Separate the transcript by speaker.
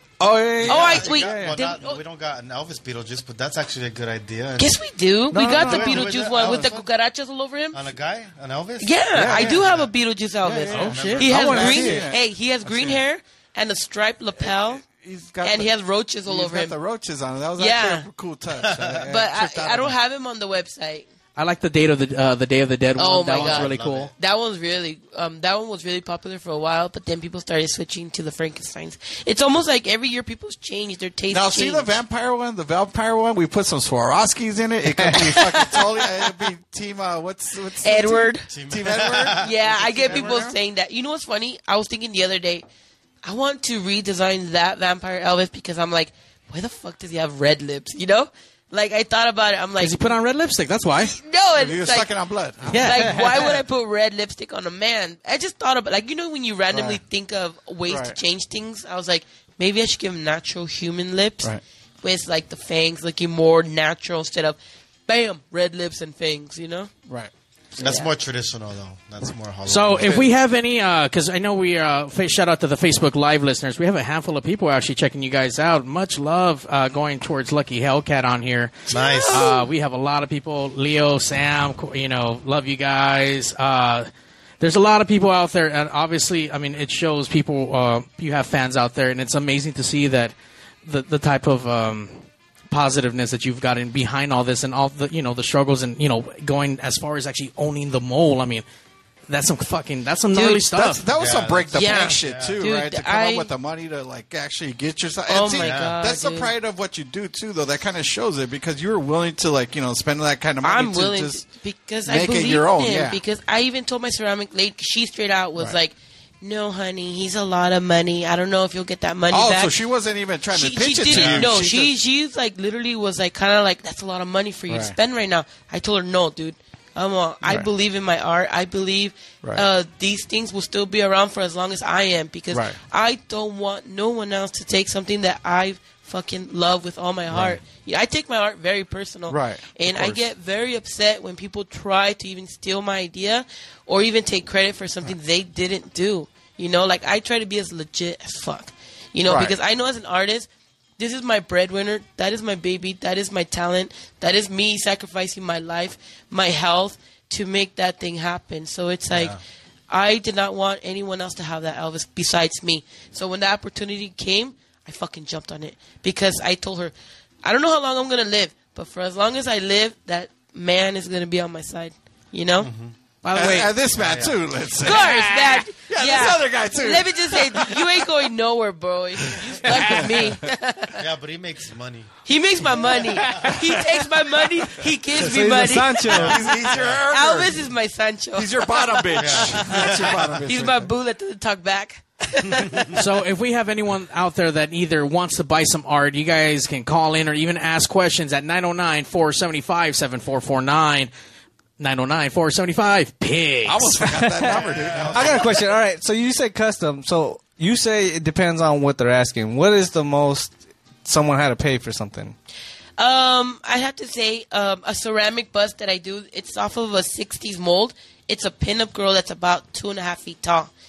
Speaker 1: Oh, yeah, yeah,
Speaker 2: Oh, I wait.
Speaker 3: Well,
Speaker 2: did-
Speaker 3: not, we don't got an Elvis Beetlejuice, but that's actually a good idea. And
Speaker 2: Yes, we do. we
Speaker 4: no,
Speaker 2: got
Speaker 4: no,
Speaker 2: the
Speaker 3: wait, wait,
Speaker 2: Beetlejuice
Speaker 3: wait,
Speaker 2: one
Speaker 3: that
Speaker 2: with the
Speaker 3: was-
Speaker 2: cucarachas all over him.
Speaker 3: On a guy, an Elvis.
Speaker 2: yeah, I
Speaker 1: yeah,
Speaker 2: do have a Beetlejuice Elvis.
Speaker 3: yeah, I Oh, remember. shit.
Speaker 2: He
Speaker 1: I
Speaker 2: has
Speaker 1: wanna
Speaker 2: green.
Speaker 1: see it.
Speaker 2: Hey, he has green
Speaker 1: seen it.
Speaker 2: hair and a striped lapel,
Speaker 1: He's got
Speaker 2: and
Speaker 1: the-
Speaker 2: he has roaches all
Speaker 1: he's
Speaker 2: over
Speaker 1: got
Speaker 2: him.
Speaker 1: the roaches on it. That was
Speaker 2: Yeah.
Speaker 1: actually a cool touch. I- I
Speaker 2: But
Speaker 1: tripped out
Speaker 2: I, I
Speaker 1: on
Speaker 2: don't
Speaker 1: it.
Speaker 2: have him on the website.
Speaker 5: I like the date of the uh, the Day of the Dead one.
Speaker 2: Oh
Speaker 5: that
Speaker 2: my
Speaker 5: one's
Speaker 2: God.
Speaker 5: really
Speaker 3: Love
Speaker 5: cool.
Speaker 3: it.
Speaker 2: That one's really um, that one was really popular for a while, but then people started switching to the Frankenstein's. It's almost like every year people's change their taste.
Speaker 1: Now see the
Speaker 2: change.
Speaker 1: vampire one, the vampire one. We put some Swarovskis in it. It could be fucking totally. It'd be team. Uh, what's what's the
Speaker 2: Edward.
Speaker 1: Team, team Edward.
Speaker 2: Yeah, I get people saying that. You know what's funny? I was thinking the other day, I want to redesign that vampire Elvis because I'm like, why the fuck does he have red lips? You know, like I thought about it. I'm like,
Speaker 5: Because he put on red lipstick. That's why.
Speaker 2: no, and
Speaker 1: He was
Speaker 2: it's like,
Speaker 1: sucking on blood.
Speaker 2: like why would I put red lipstick on a man? I just thought about like you know when you randomly
Speaker 1: Right.
Speaker 2: think of ways to
Speaker 1: Right.
Speaker 2: change things. I was like, maybe I should give him natural human lips
Speaker 1: Right.
Speaker 2: with like the fangs looking more natural instead of. Bam! Red lips and fangs, you know?
Speaker 1: Right.
Speaker 3: That's
Speaker 2: Yeah.
Speaker 3: more traditional though. That's more Halloween.
Speaker 5: So if we have any, because I know we uh, fa- shout out to the Facebook Live listeners. We have a handful of people actually checking you guys out. Much love uh, going towards Lucky Hellcat on here.
Speaker 3: nice.
Speaker 5: Uh, we have a lot of people. Leo, Sam, co- you know, love you guys. Uh, there's a lot of people out there, and obviously, I mean, it shows people. Uh, you have fans out there, and it's amazing to see that the the type of um, positiveness that you've gotten behind all this, and all the you know the struggles, and you know going as far as actually owning the mole. I mean, that's some fucking that's some gnarly
Speaker 1: That's,
Speaker 5: stuff.
Speaker 1: that was
Speaker 3: Yeah,
Speaker 1: some break the
Speaker 2: that's-
Speaker 1: bank
Speaker 2: Yeah.
Speaker 1: shit too,
Speaker 2: Dude,
Speaker 1: right? To come
Speaker 2: I-
Speaker 1: up with the money to like actually get yourself.
Speaker 2: Oh
Speaker 1: and see,
Speaker 2: my God,
Speaker 1: that's
Speaker 2: dude.
Speaker 1: the pride of what you do too, though. That kind of shows it because you were willing to like you know spend that kind of money
Speaker 2: I'm
Speaker 1: to
Speaker 2: willing
Speaker 1: just
Speaker 2: to- because I
Speaker 1: make
Speaker 2: believe
Speaker 1: it your own.
Speaker 2: in him.
Speaker 1: Yeah.
Speaker 2: Because I even told my ceramic lady, she straight out was
Speaker 1: Right.
Speaker 2: like, "No, honey, he's a lot of money. I don't know if you'll get that money
Speaker 1: oh,
Speaker 2: back."
Speaker 1: so she wasn't even trying
Speaker 2: she,
Speaker 1: to pitch
Speaker 2: she
Speaker 1: it to
Speaker 2: didn't.
Speaker 1: you.
Speaker 2: No,
Speaker 1: She
Speaker 2: she
Speaker 1: just-
Speaker 2: she's like literally was like kind of like that's a lot of money for you to
Speaker 1: Right.
Speaker 2: spend right now. I told her no, dude. I'm a, I
Speaker 1: Right.
Speaker 2: believe in my art. I believe
Speaker 1: Right.
Speaker 2: uh, these things will still be around for as long as I am because
Speaker 1: Right.
Speaker 2: I don't want no one else to take something that I fucking love with all my heart. Yeah, I take my art very personal.
Speaker 1: Right, of
Speaker 2: And I
Speaker 1: course.
Speaker 2: get very upset when people try to even steal my idea or even take credit for something they didn't do. You know, like I try to be as legit as fuck. You know,
Speaker 1: Right.
Speaker 2: because I know as an artist, this is my breadwinner, that is my baby, that is my talent, that is me sacrificing my life, my health to make that thing happen. So it's like I did not want anyone else to have that Elvis besides me. So when the opportunity came, I fucking jumped on it because I told her, I don't know how long I'm gonna live, but for as long as I live, that man is gonna be on my side. You know?
Speaker 5: By the
Speaker 1: and,
Speaker 5: way,
Speaker 1: and this man too. Let's say.
Speaker 2: Of course, man.
Speaker 1: Yeah, this other guy too.
Speaker 2: Let me just say, you ain't going nowhere, bro. You stuck with me.
Speaker 3: yeah, but he makes money.
Speaker 2: He makes my money. he takes my money. He gives me
Speaker 4: he's a
Speaker 2: money.
Speaker 4: Sancho.
Speaker 1: he's, he's your Elvis.
Speaker 2: Elvis is my Sancho.
Speaker 1: He's your bottom bitch. That's your bottom bitch.
Speaker 2: He's
Speaker 1: right
Speaker 2: my
Speaker 1: there.
Speaker 2: bullet to the talk back.
Speaker 5: so if we have anyone out there that either wants to buy some art, you guys can call in or even ask questions at 909 475 7449. 909 475 pigs.
Speaker 1: I almost forgot that number, dude.
Speaker 4: I got a question. All right, so you said custom. So you say it depends on what they're asking. What is the most someone had to pay for something?
Speaker 2: Um, I have to say, um, a ceramic bust that I do. It's off of a '60s mold. It's a pinup girl that's about two and a half feet tall.